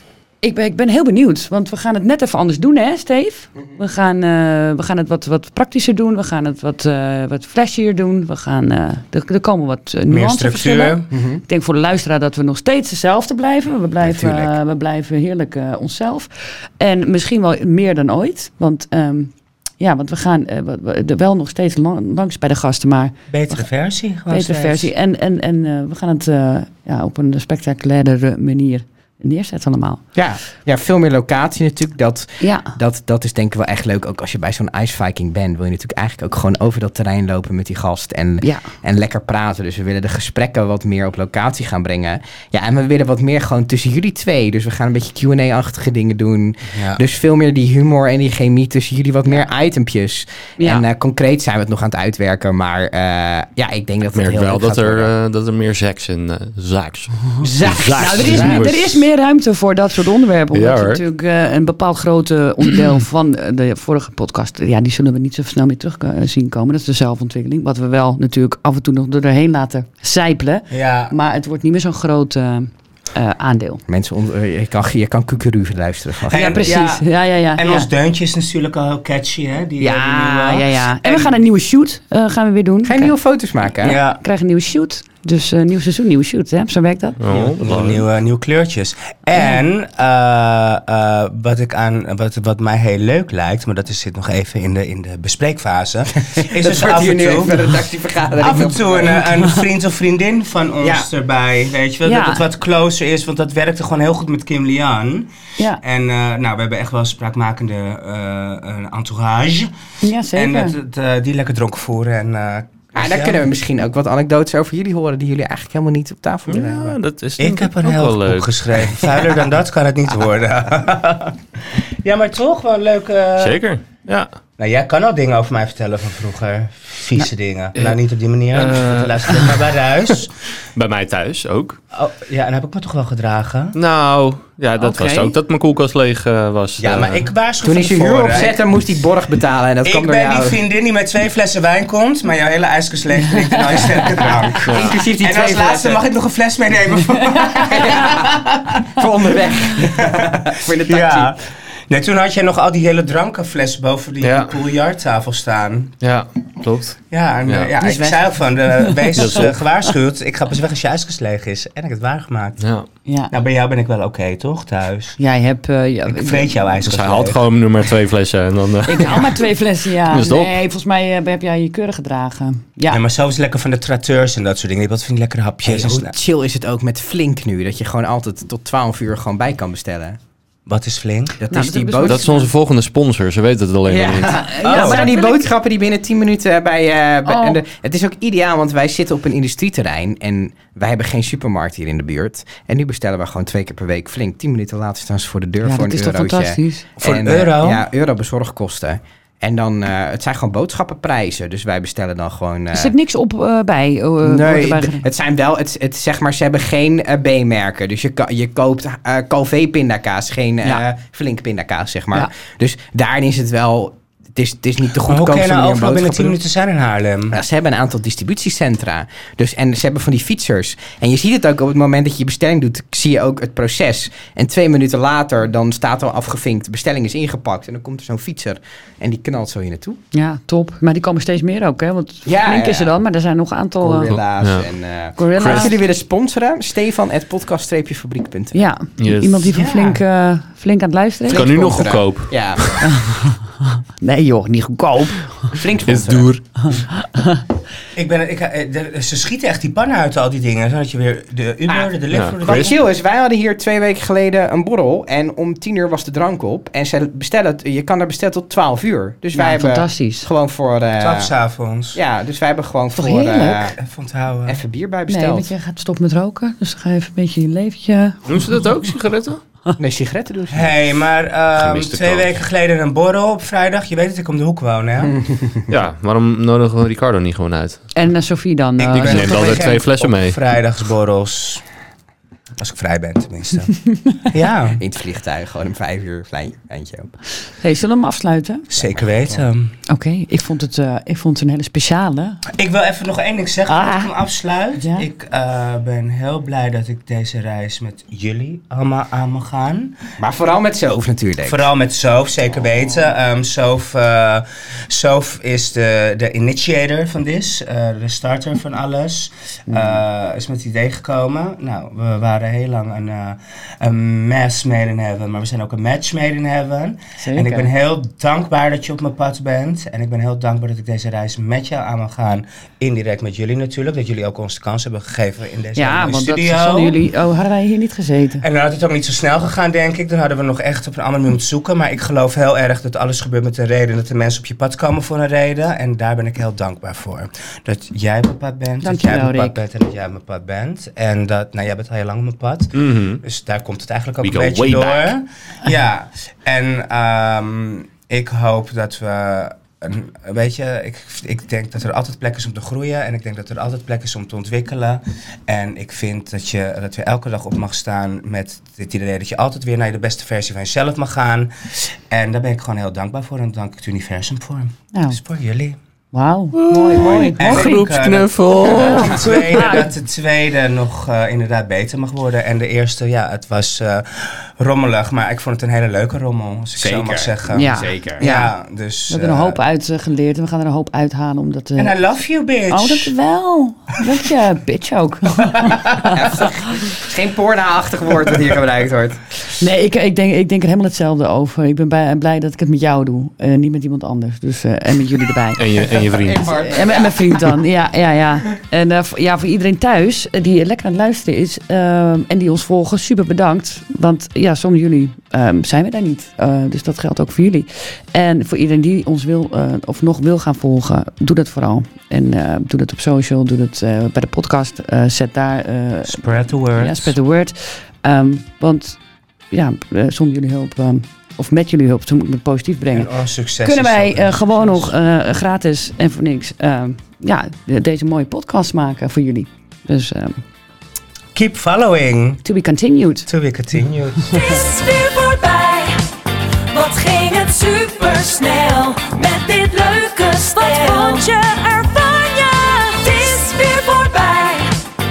Ik ben, ik ben heel benieuwd, want we gaan het net even anders doen, hè, Steve? We gaan, eh, we gaan het wat, wat praktischer doen, we gaan het wat, eh wat flashier doen. We gaan, eh, er, er komen wat eh, Meer nuanceverschillen. structuur. Ik denk voor de luisteraar dat we nog steeds dezelfde blijven. We blijven, Natuurlijk. eh, we blijven heerlijk eh, onszelf. En misschien wel meer dan ooit. Want, ehm, ja, want we gaan eh, we- we- er wel nog steeds lang- langs bij de gasten, maar Betere versie. gewoon betere steeds. versie. En, en, en eh, we gaan het eh, ja, op een spectaculaire manier neerzetten allemaal. Ja, ja, veel meer locatie natuurlijk. Dat, Ja, Dat, dat is denk ik wel echt leuk. Ook als je bij zo'n Ice Viking bent, wil je natuurlijk eigenlijk ook gewoon over dat terrein lopen met die gast. En, ja. en lekker praten. Dus we willen de gesprekken wat meer op locatie gaan brengen. Ja, en we willen wat meer gewoon tussen jullie twee. Dus we gaan een beetje QA-achtige dingen doen. Ja. Dus veel meer die humor en die chemie tussen jullie, wat meer itempjes. Ja. En eh, concreet zijn we het nog aan het uitwerken. Maar eh, ja, ik denk dat Ik het merk heel wel leuk dat gaat er, worden. eh, dat er meer seks in eh, zaaks. Zaaks. Zaaks. Nou, er is, Zaaks. er is meer ruimte voor dat soort onderwerpen. Ja, Omdat het hoor. natuurlijk eh, een bepaald grote onderdeel van eh, de vorige podcast. Ja, die zullen we niet zo snel meer terug eh, zien komen. Dat is de zelfontwikkeling. Wat we wel natuurlijk af en toe nog doorheen laten zijpelen. Ja. Maar het wordt niet meer zo'n groot eh, eh, aandeel. Mensen onder, eh, je kan, je kan kukeru luisteren. Van- Hey, ja, En- precies. Ja, ja. ja, ja. Ah, ja. En ons deuntje is natuurlijk al heel catchy, hè? Die, eh, ja, die nieuwe. ja, ja. En we gaan een nieuwe shoot eh, gaan we weer doen. Ga je nieuwe foto's maken? hè? Ja. We krijgen een nieuwe shoot. Dus eh, nieuw seizoen, nieuwe shoot. Hè? Zo werkt dat. Oh, Nieuwe, nieuwe, nieuwe kleurtjes. En eh, eh, wat, ik aan, wat, wat mij heel leuk lijkt, maar dat is, zit nog even in de, in de bespreekfase, is dus wordt af hier en nu even een toe, redactievergadering. eh, af en toe een, eh, een vriend of vriendin van ons Ja. erbij. Weet je wel, Ja. dat het wat closer is, want dat werkte gewoon heel goed met Kim Lian. Ja, En eh, nou, we hebben echt wel spraakmakende eh, een entourage. ja En zeker. dat, dat, eh, die lekker dronken voeren. En, eh, Ah, dus daar ja. kunnen we misschien ook wat anekdotes over jullie horen die jullie eigenlijk helemaal niet op tafel willen Ja, hebben. dat is Ik heb een ook wel heel leuk. boek leuk. geschreven. Vuiler dan dat kan het niet worden. ja, maar toch wel leuk. eh. Zeker, ja. Nou, jij kan al dingen over mij vertellen van vroeger. Vieze dingen. Nou, niet op die manier. Eh. Luister dit maar bij de huis. Bij mij thuis ook. Oh, ja, en heb ik me toch wel gedragen? Nou, ja, dat Oké. was ook dat mijn koelkast leeg eh, was. Ja, eh. maar ik waarschuw Toen is je van huur tevoren, hè. opzetten, moest hij borg betalen en dat kwam Ik door ben die jou. vriendin die met twee flessen wijn komt, maar jouw hele ijskast leeg drinkt en al je sterke drank. Inclusief die En als twee laatste flessen mag ik nog een fles meenemen voor voor onderweg. voor in de taxi. Ja. Nee, toen had jij nog al die hele drankenfles boven die Ja. biljarttafel staan. Ja, klopt. Ja, en, Ja. eh, ja. Die is ik weg. zei ook van, eh, wees Dat is eh, op. gewaarschuwd. Ik ga pas weg als je ijskast leeg is. En ik heb het waargemaakt. Ja. ja. Nou, bij jou ben ik wel oké, toch, thuis? Jij hebt... eh, ja, Ik weet jouw Dus ijskast hij leeg. had gewoon nummer twee flessen en dan... eh, Ik haal Nou, maar twee flessen, ja. Dat is top. nee, volgens mij eh, heb jij je keurig gedragen. Ja, Nee, maar zo is het lekker van de tratteurs en dat soort dingen. Je hebt wat van die lekkere hapjes. Nou, en Jezus, sna- chill is het ook met Flink nu, dat je gewoon altijd tot 12 uur gewoon bij kan bestellen. Wat is flink? Dat Nou, is die dat hebben ze boodschap. dat is onze volgende sponsor, ze weten het alleen Ja. nog niet. Ja, dat maar zijn dat die wil ik- boodschappen die binnen 10 minuten bij... eh, bij- Oh. en de- het is ook ideaal, want wij zitten op een industrieterrein en wij hebben geen supermarkt hier in de buurt. En nu bestellen we gewoon twee keer per week flink. 10 minuten later staan ze voor de deur ja voor dat een is toch eurotje. fantastisch. Voor En, een eh, euro? ja, euro bezorgkosten. En dan, eh, het zijn gewoon boodschappenprijzen. Dus wij bestellen dan gewoon... eh, Er zit niks op eh, bij. eh, wordt Nee, erbij d- gedaan. het zijn wel, het, het, zeg maar, ze hebben geen eh, B-merken. Dus je, ka- je koopt eh Calvé pindakaas, geen eh Ja. flink pindakaas, zeg maar. Ja. Dus daarin is het wel Het is, het is niet de Maar hoe goedkoopste kan je nou manier om overal binnen 10 boodschappen te minuten zijn in Haarlem? ja, ze hebben een aantal distributiecentra. Dus, en ze hebben van die fietsers. En je ziet het ook op het moment dat je je bestelling doet, zie je ook het proces. En twee minuten later, dan staat al afgevinkt, de bestelling is ingepakt. En dan komt er zo'n fietser en die knalt zo hier naartoe. Ja, top. Maar die komen steeds meer ook, hè? Want Ja, flink ja, is er ja. dan, maar er zijn nog een aantal... eh, Gorilla's Ja. en... eh, Gorilla's. als jullie willen sponsoren, Stefan at podcast-fabriek.nl. ja, Yes. iemand die van Ja. flink, eh, flink aan het luisteren is. kan nu nog Sponsoren. goedkoop. Ja, Nee joh, niet goedkoop. flink Is sponsoren. duur. Ik ben, ik, eh, de- ze schieten echt die pannen uit al die dingen. Zodat je weer de Uber, Ah, de Lyft... ja, voor de- Wat chill is, wij hadden hier twee weken geleden een borrel. En om tien uur was de drank op. En ze bestellen, het- je kan er bestellen tot 12 uur. Dus wij Ja, hebben fantastisch. gewoon voor... eh, 12 s'avonds. ja, dus wij hebben gewoon Toch voor... eh, heerlijk? Even onthouden. even bier bij Nee, want besteld. je gaat stoppen met roken. Dus dan ga je even een beetje je leventje... Doen ze dat ook, sigaretten? Nee, sigaretten doen ze Hé, hey, maar ehm, Gemiste twee kans. weken geleden een borrel op vrijdag. Je weet dat ik om de hoek woon, hè? Ja, waarom nodigen we Ricardo niet gewoon uit? En eh, Sophie dan. eh, ben neem altijd vergek twee flessen Nou, op mee. vrijdagsborrels. Als ik vrij ben, tenminste. ja, In het vliegtuig, gewoon om vijf uur, klein eindje op. hey, zullen we hem afsluiten? zeker weten. Oké, ik vond het eh, ik vond het een hele speciale. Ik wil even nog één ding zeggen Ah. voordat ik hem afsluit. Ja. Ik eh, ben heel blij dat ik deze reis met jullie allemaal aan mag gaan. Maar vooral met zoof natuurlijk. Vooral met Sof, zeker weten. Ehm Sof, eh, Sof is de, de initiator van dit, eh, de starter van alles. Mm. Eh, is met het idee gekomen. Nou, we waren heel lang een, eh een mess made in heaven, maar we zijn ook een match made in heaven. Zeker. En ik ben heel dankbaar dat je op mijn pad bent. En ik ben heel dankbaar dat ik deze reis met jou aan mag gaan. Indirect met jullie natuurlijk, dat jullie ook ons de kans hebben gegeven in deze ja, mooie want dat nou studio. zullen jullie... Oh, hadden wij hier niet gezeten? En dan had het ook niet zo snel gegaan, denk ik. Dan hadden we nog echt op een ander moment zoeken. Maar ik geloof heel erg dat alles gebeurt met een reden. Dat de mensen op je pad komen voor een reden. En daar ben ik heel dankbaar voor. Dat jij op mijn pad bent. dat jij Dankjewel, op mijn pad Rick. bent en dat jij op mijn pad bent. En dat, nou jij bent al heel lang op mijn pad. Mhm. Dus daar komt het eigenlijk ook We een go beetje door. way back. Ja, en ehm, ik hoop dat we. een- Weet je, ik, ik denk dat er altijd plek is om te groeien en ik denk dat er altijd plek is om te ontwikkelen. En ik vind dat je, dat je elke dag op mag staan met het idee dat je altijd weer naar de beste versie van jezelf mag gaan. En daar ben ik gewoon heel dankbaar voor en dank ik het universum voor. Nou, Dus voor jullie. wauw. Mooi, mooi. En ik, eh, Groepsknuffel. dat de tweede, dat de tweede nog eh, inderdaad beter mag worden. En de eerste, ja, het was eh, rommelig, maar ik vond het een hele leuke rommel, als ik zo Zeker. mag zeggen. Ja. Zeker. Ja, dus... We hebben er eh, een hoop uit eh, geleerd en we gaan er een hoop uithalen om dat... eh, En I love you, bitch. Oh, dat wel. Dat je bitch ook. Oh. Het is geen porna-achtig woord dat hier gebruikt wordt. Nee, ik, ik, denk, ik denk er helemaal hetzelfde over. Ik ben bij, blij dat ik het met jou doe. En niet met iemand anders. Dus, eh, en met jullie erbij. En je, en je vriend. En, en mijn vriend dan, ja, ja, ja. En eh, voor- ja, voor iedereen thuis eh, die lekker aan het luisteren is ehm, en die ons volgen, super bedankt. Want ja, zonder jullie ehm, zijn we daar niet. Eh, dus dat geldt ook voor jullie. En voor iedereen die ons wil eh, of nog wil gaan volgen, doe dat vooral. En eh, doe dat op social, doe dat eh, bij de podcast. eh, zet daar eh, Spread the word. ja, spread the word. Ehm, want ja, eh, zonder jullie hulp, ehm, of met jullie hulp, toen moet ik het positief brengen. En ons Oh, succes Kunnen is wij ook een eh, gewoon succes. nog eh, gratis en voor niks ehm, ja, de- deze mooie podcast maken voor jullie. Dus ehm, Keep following. to be continued. To be continued. Het is weer voorbij. Wat ging het super snel met dit leuke stel. Wat vond je ervan ja? Het is weer voorbij.